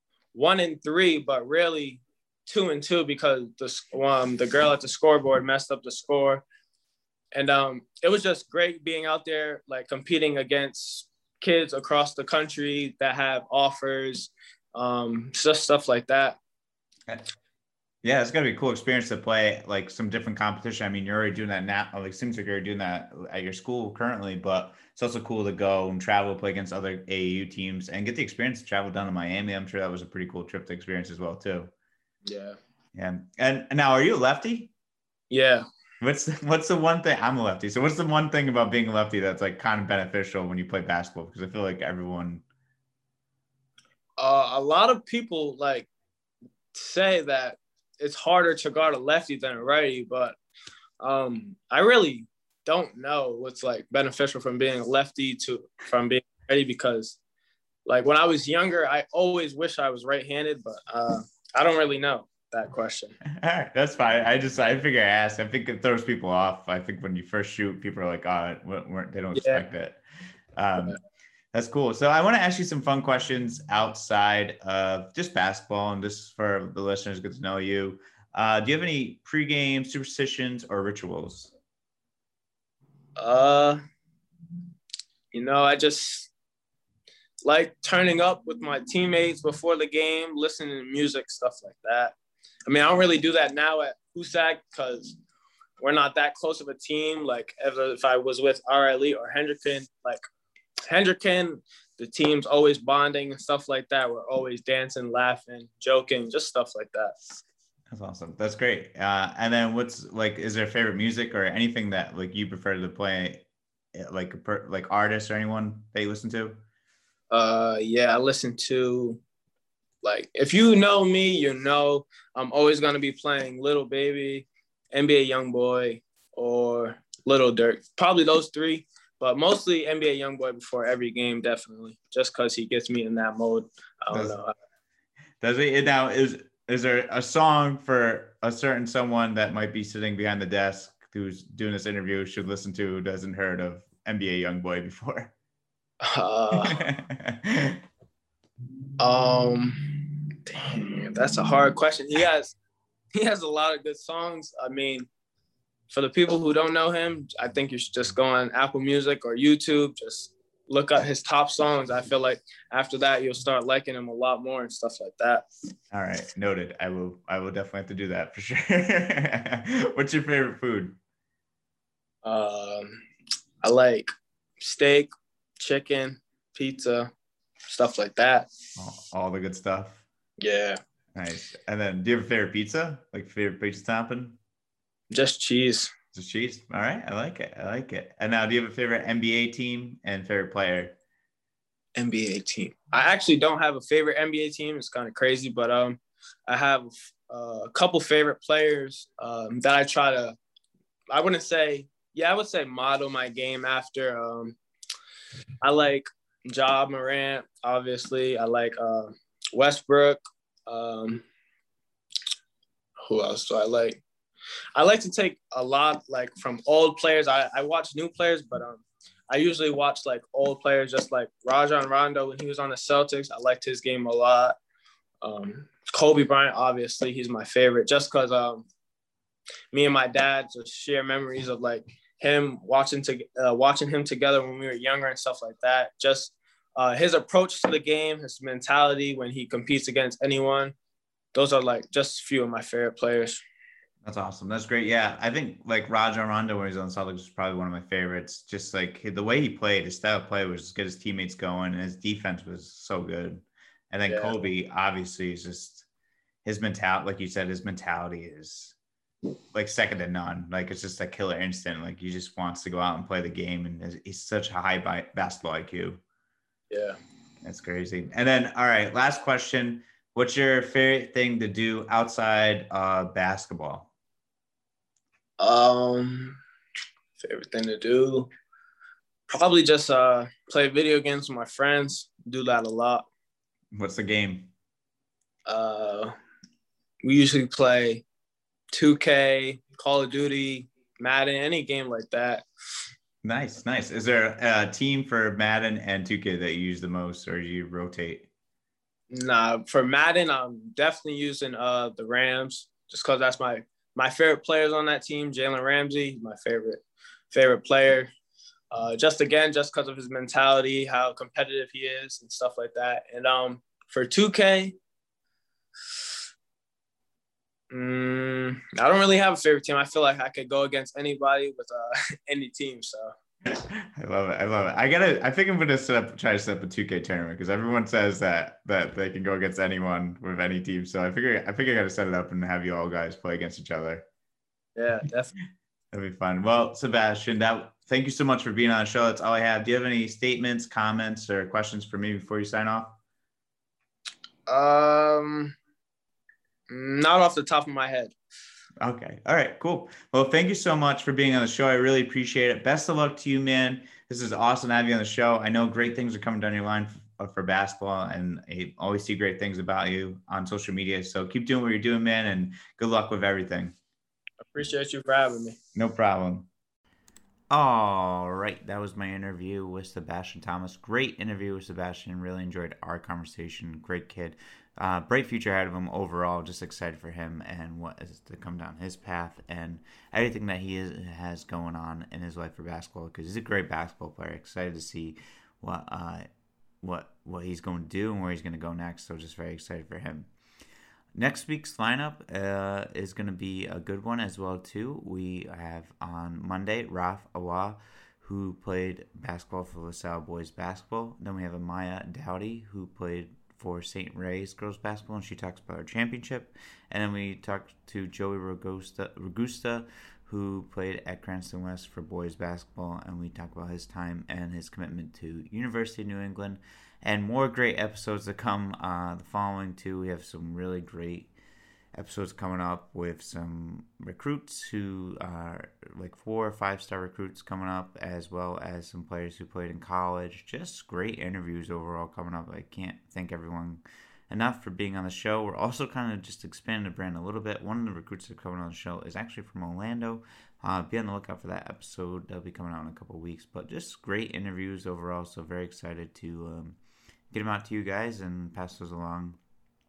one and three, but really two and two because the um, the girl at the scoreboard messed up the score. And um, it was just great being out there, like competing against kids across the country that have offers um, just stuff like that. Yeah, it's gonna be a cool experience to play like some different competition. I mean, you're already doing that now. Like, seems like you're doing that at your school currently, but it's also cool to go and travel, play against other AAU teams, and get the experience to travel down to Miami. I'm sure that was a pretty cool trip to experience as well, too. Yeah. Yeah. And now, are you a lefty? Yeah. What's the, what's the one thing? I'm a lefty. So, what's the one thing about being a lefty that's like kind of beneficial when you play basketball? Because I feel like everyone uh, a lot of people like say that it's harder to guard a lefty than a righty, but um, I really don't know what's like beneficial from being a lefty to from being righty because like when I was younger, I always wish I was right-handed, but uh, I don't really know that question. All right, that's fine. I just I figure I ask. I think it throws people off. I think when you first shoot, people are like, "Oh, they don't yeah. expect it." Um, that's cool. So I want to ask you some fun questions outside of just basketball and just for the listeners get to know you. Uh, do you have any pregame superstitions or rituals? Uh, you know, I just like turning up with my teammates before the game, listening to music, stuff like that. I mean, I don't really do that now at Hoosac because we're not that close of a team. Like, if I was with Elite or Hendricken, like Hendricken, the team's always bonding and stuff like that. We're always dancing, laughing, joking, just stuff like that. That's awesome. That's great. Uh, and then what's like, is there favorite music or anything that like you prefer to play, eh, like like artists or anyone that you listen to? Uh, yeah, I listen to like if you know me, you know I'm always gonna be playing Lil Baby, NBA YoungBoy, or Lil Durk. Probably those three but mostly NBA YoungBoy before every game, definitely, just because he gets me in that mode. I don't does, know. Does he now? Is is there a song for a certain someone that might be sitting behind the desk who's doing this interview should listen to who doesn't heard of NBA YoungBoy before? Uh, um, damn, that's a hard question. He has he has a lot of good songs. I mean, for the people who don't know him, I think you should just go on Apple Music or YouTube, just look up his top songs. I feel like after that you'll start liking him a lot more and stuff like that. All right, noted. I will I will definitely have to do that for sure. What's your favorite food? Um I like steak, chicken, pizza, stuff like that. All, all the good stuff. Yeah. Nice. And then do you have a favorite pizza? Like favorite pizza topping? Just cheese. Just cheese. All right. I like it. I like it. And now, do you have a favorite NBA team and favorite player? NBA team. I actually don't have a favorite NBA team. It's kind of crazy, but um, I have uh, a couple favorite players um, that I try to. I wouldn't say yeah, I would say model my game after. Um, I like Ja Morant, obviously. I like uh, Westbrook. Um, who else do I like? I like to take a lot like from old players. I, I watch new players, but um, I usually watch like old players, just like Rajon Rondo when he was on the Celtics. I liked his game a lot. Um, Kobe Bryant, obviously, he's my favorite, just because um, me and my dad just share memories of like him watching to uh, watching him together when we were younger and stuff like that. Just uh, his approach to the game, his mentality when he competes against anyone. Those are like just a few of my favorite players. That's awesome. That's great. Yeah, I think like Rajon Rondo when he's on Celtics was probably one of my favorites. Just like the way he played, his style of play was just get his teammates going, and his defense was so good. And then yeah. Kobe, obviously, is just his mentality. Like you said, his mentality is like second to none. Like it's just a killer instant. Like he just wants to go out and play the game, and he's such a high basketball IQ. Yeah, that's crazy. And then, all right, last question: What's your favorite thing to do outside uh, basketball? Um, favorite thing to do, probably just uh play video games with my friends. Do that a lot. What's the game? Uh, we usually play 2K, Call of Duty, Madden, any game like that. Nice, nice. Is there a team for Madden and 2K that you use the most, or do you rotate? Nah, for Madden, I'm definitely using uh the Rams just because that's my my favorite players on that team, Jalen Ramsey, my favorite favorite player. Uh, just again, just because of his mentality, how competitive he is, and stuff like that. And um, for 2K, mm, I don't really have a favorite team. I feel like I could go against anybody with uh, any team. So I love it. I love it. I gotta. I think I'm gonna set up, try to set up a 2K tournament because everyone says that that they can go against anyone with any team. So I figure I think I gotta set it up and have you all guys play against each other. Yeah, definitely. That'd be fun. Well, Sebastian, that thank you so much for being on the show. That's all I have. Do you have any statements, comments, or questions for me before you sign off? Um, not off the top of my head. Okay. All right. Cool. Well, thank you so much for being on the show. I really appreciate it. Best of luck to you, man. This is awesome to have you on the show. I know great things are coming down your line for, for basketball, and I always see great things about you on social media. So keep doing what you're doing, man, and good luck with everything. Appreciate you for having me. No problem. All right, that was my interview with Sebastian Thomas. Great interview with Sebastian. Really enjoyed our conversation. Great kid uh, bright future ahead of him overall. Just excited for him and what is to come down his path and everything that he is, has going on in his life for basketball because he's a great basketball player. Excited to see what uh, what what he's going to do and where he's going to go next. So just very excited for him. Next week's lineup uh, is going to be a good one as well too. We have on Monday Raf Awa, who played basketball for LaSalle boys basketball. Then we have Amaya Dowdy, who played for St. Ray's girls basketball, and she talks about her championship. And then we talked to Joey Ragusta, who played at Cranston West for boys basketball, and we talk about his time and his commitment to University of New England. And more great episodes to come. Uh, the following two, we have some really great episodes coming up with some recruits who are like four or five star recruits coming up, as well as some players who played in college. Just great interviews overall coming up. I can't thank everyone enough for being on the show. We're also kind of just expanding the brand a little bit. One of the recruits that are coming on the show is actually from Orlando. Uh, be on the lookout for that episode. That'll be coming out in a couple weeks. But just great interviews overall. So very excited to um, get them out to you guys and pass those along